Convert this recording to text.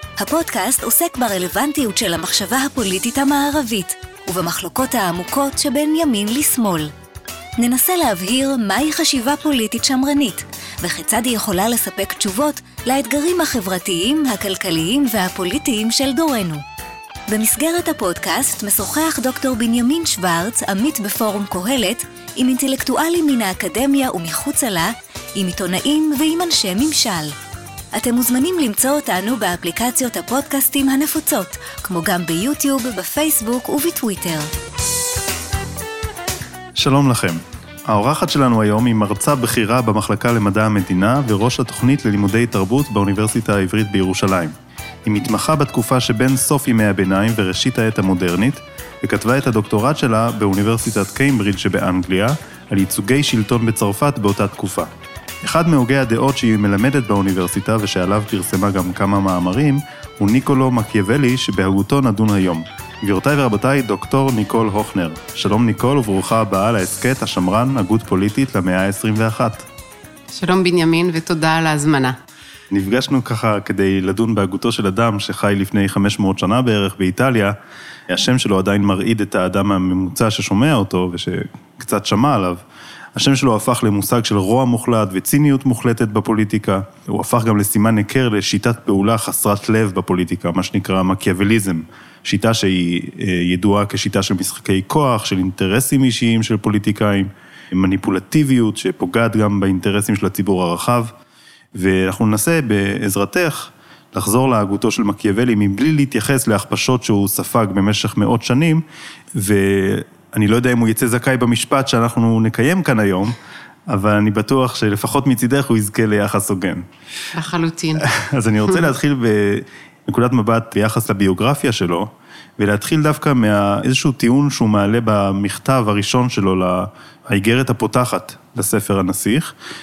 הפודקאסט עוסק ברלוונטיות של המחשבה הפוליטית המערבית ובמחלוקות העמוקות שבין ימין לשמאל. ננסה להבהיר מהי חשיבה פוליטית שמרנית וכיצד היא יכולה לספק תשובות לאתגרים החברתיים, הכלכליים והפוליטיים של דורנו. במסגרת הפודקאסט משוחח דוקטור בנימין שוורץ, עמית בפורום קהלת, עם אינטלקטואלים מן האקדמיה ומחוצה לה, עם עיתונאים ועם אנשי ממשל. אתם מוזמנים למצוא אותנו באפליקציות הפודקאסטים הנפוצות, כמו גם ביוטיוב, בפייסבוק ובטוויטר. שלום לכם. האורחת שלנו היום היא מרצה בכירה במחלקה למדע המדינה וראש התוכנית ללימודי תרבות באוניברסיטה העברית בירושלים. היא מתמחה בתקופה שבין סוף ימי הביניים וראשית העת המודרנית, וכתבה את הדוקטורט שלה באוניברסיטת קיימברידג' שבאנגליה, על ייצוגי שלטון בצרפת באותה תקופה. אחד מהוגי הדעות שהיא מלמדת באוניברסיטה ושעליו פרסמה גם כמה מאמרים, הוא ניקולו מקיאוולי שבהגותו נדון היום. גבירותיי ורבותיי, דוקטור ניקול הוכנר. שלום ניקול וברוכה הבאה להסכת השמרן, הגות פוליטית למאה ה-21. שלום בנימין ותודה על ההזמנה. נפגשנו ככה כדי לדון בהגותו של אדם שחי לפני 500 שנה בערך באיטליה. השם שלו עדיין מרעיד את האדם הממוצע ששומע אותו ושקצת שמע עליו. השם שלו הפך למושג של רוע מוחלט וציניות מוחלטת בפוליטיקה. הוא הפך גם לסימן היכר לשיטת פעולה חסרת לב בפוליטיקה, מה שנקרא מקיאווליזם. שיטה שהיא אה, ידועה כשיטה של משחקי כוח, של אינטרסים אישיים של פוליטיקאים, מניפולטיביות שפוגעת גם באינטרסים של הציבור הרחב. ואנחנו ננסה בעזרתך לחזור להגותו של מקיאוולי מבלי להתייחס להכפשות שהוא ספג במשך מאות שנים, ואני לא יודע אם הוא יצא זכאי במשפט שאנחנו נקיים כאן היום, אבל אני בטוח שלפחות מצידך הוא יזכה ליחס הוגן. לחלוטין. אז אני רוצה להתחיל בנקודת מבט ביחס לביוגרפיה שלו, ולהתחיל דווקא מאיזשהו טיעון שהוא מעלה במכתב הראשון שלו, האיגרת הפותחת לספר הנסיך,